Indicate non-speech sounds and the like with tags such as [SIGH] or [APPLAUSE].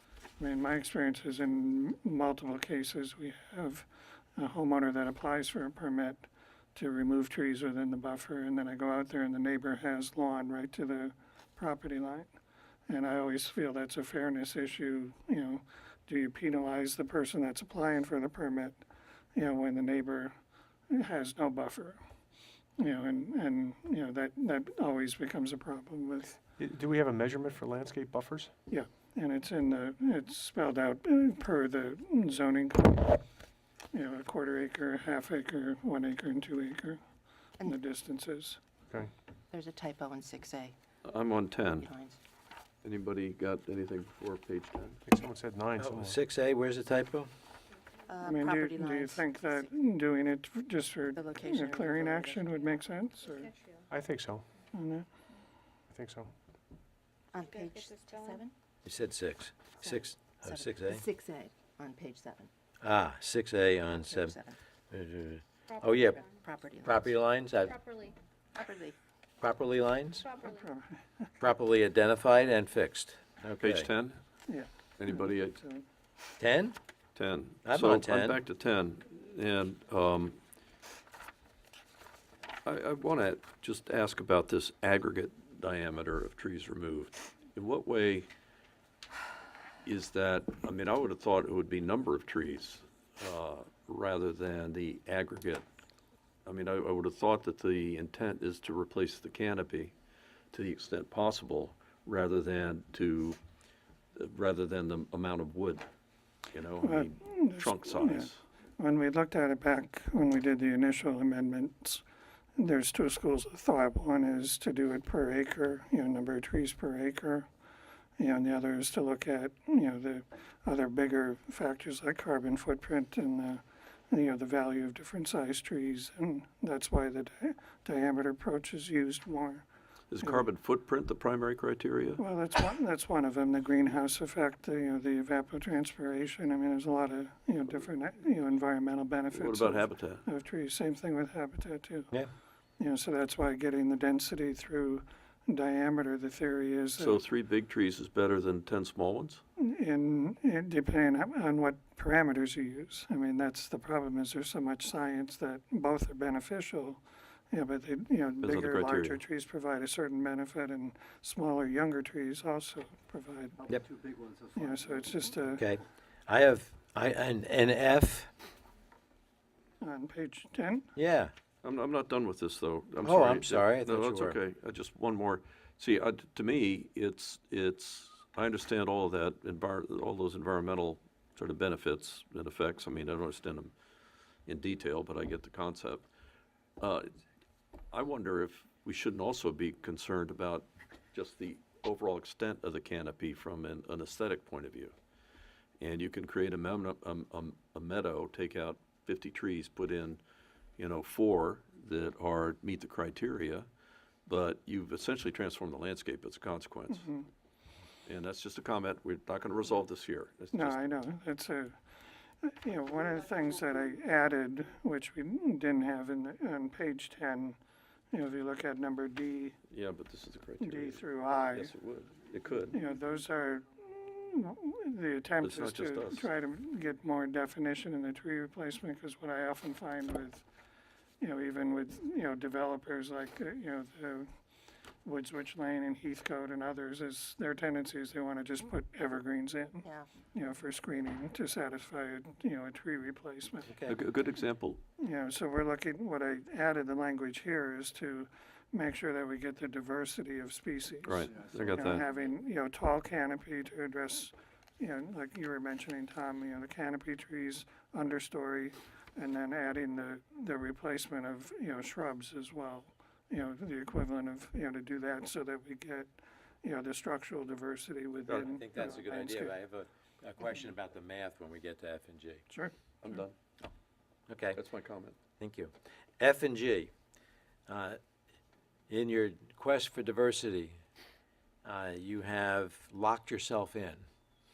I mean, my experience is in multiple cases, we have a homeowner that applies for a permit to remove trees within the buffer, and then I go out there and the neighbor has lawn right to the property line. And I always feel that's a fairness issue, you know, do you penalize the person that's applying for the permit, you know, when the neighbor has no buffer? You know, and, and, you know, that, that always becomes a problem with I- Do we have a measurement for landscape buffers? and it's in the, it's spelled out uh, per the zoning. code. You know, a quarter acre, half acre, one acre and two acre, and the distances. Okay. There's a typo in 6A. Hmm. I'm on 10. Lines. Anybody got anything before page I 10? think someone said nine somewhere. Six A, where's the typo? Uh, I mean, do, Property you- do you lines. think that six- doing it f- just for The you know, location of the clearing building. action would make sense, or? I think so. I don't know. I think so. On Did I get page this spelling? seven? You said six. Six, oh, six A? Seven. Six A. On page seven. Ah, six A on page seven. Oh, yeah, Property lines. property lines, uh, Properly, Properly. properly lines, properly. properly identified and fixed. Okay. Page 10? [LAUGHS] Yeah. Anybody at So, Ten? 10? I'm So on I'm 10. back to 10, and um, I, I want to just ask about this aggregate diameter of trees removed. In what way is that, I mean, I would have thought it would be number of trees uh, rather than the aggregate. I mean, I I would have thought that the intent is to replace the canopy to the extent possible rather than to, rather than the amount of wood, you know, I Well, mean, trunk size. When we looked at it back, when we did the initial amendments, there's two schools of thought. One is to do it per acre, you know, number of trees per acre. You know, and the other is to look at, you know, the other bigger factors like carbon footprint and the, you know, the value of different size trees. And that's why the di- diameter approach is used more. Is carbon footprint the primary criteria? Well, that's one, that's one of them, the greenhouse effect, the, you know, the evapotranspiration. I mean, there's a lot of, you know, different, uh, you know, environmental benefits. What about of- habitat? of trees. Same thing with habitat too. Yeah. You know, so that's why getting the density through diameter, the theory is So that three big trees is better than 10 small ones? in, in depending on- on what parameters you use. I mean, that's the problem is there's so much science that both are beneficial. Yeah, but they, you know, on the bigger, criteria. larger trees provide a certain benefit and smaller, younger trees also provide. Yep. You know, so it's just uh, a, Okay. I have, I, an, an F, on page ten, yeah. I'm, I'm not done with this, though. I'm Oh, sorry. I'm sorry. I No, thought you that's were. okay. I Just one more. See, I- to me, it's, it's, I understand all of that, envir- all those environmental sort of benefits and effects. I mean, I don't understand them in detail, but I get the concept. Uh, I wonder if we shouldn't also be concerned about just the overall extent of the canopy from an an aesthetic point of view. And you can create a mem- um, um, a meadow, take out 50 trees, put in, you know, four that are, meet the criteria, but you've essentially transformed the landscape as a consequence. And that's just a comment, we're not going to resolve this here. It's Mm-hmm. No, just- I know, it's a, you know, one of the things that I added, which we didn't have in, the- on page ten, you know, if you look at number D, Yeah, but this is the D criteria. through I, Yes, it would. It could. you know, those are, the attempt It's not is just to us. try to get more definition in the tree replacement, because what I often find with, you know, even with, you know, developers like, uh, you know, the Woods Witch Lane and Heathcote and others, is their tendency is they want to just put evergreens in Yeah. you know, for screening to satisfy, a, you know, a tree replacement. A Okay. g- a good example, You know, so we're looking, what I added the language here is to make sure that we get the diversity of species. right, I You got know, that. having, you know, tall canopy to address, you know, like you were mentioning, Tom, you know, the canopy trees, understory, and then adding the, the replacement of, you know, shrubs as well. You know, the equivalent of, you know, to do that so that we get, you know, the structural diversity I within. think that's a uh, good idea. landscape. I have a, a question about the math when we get to F and G. Sure. I'm done. Okay. That's my comment. Thank you. F and G, uh, in your quest for diversity, uh, you have locked yourself in.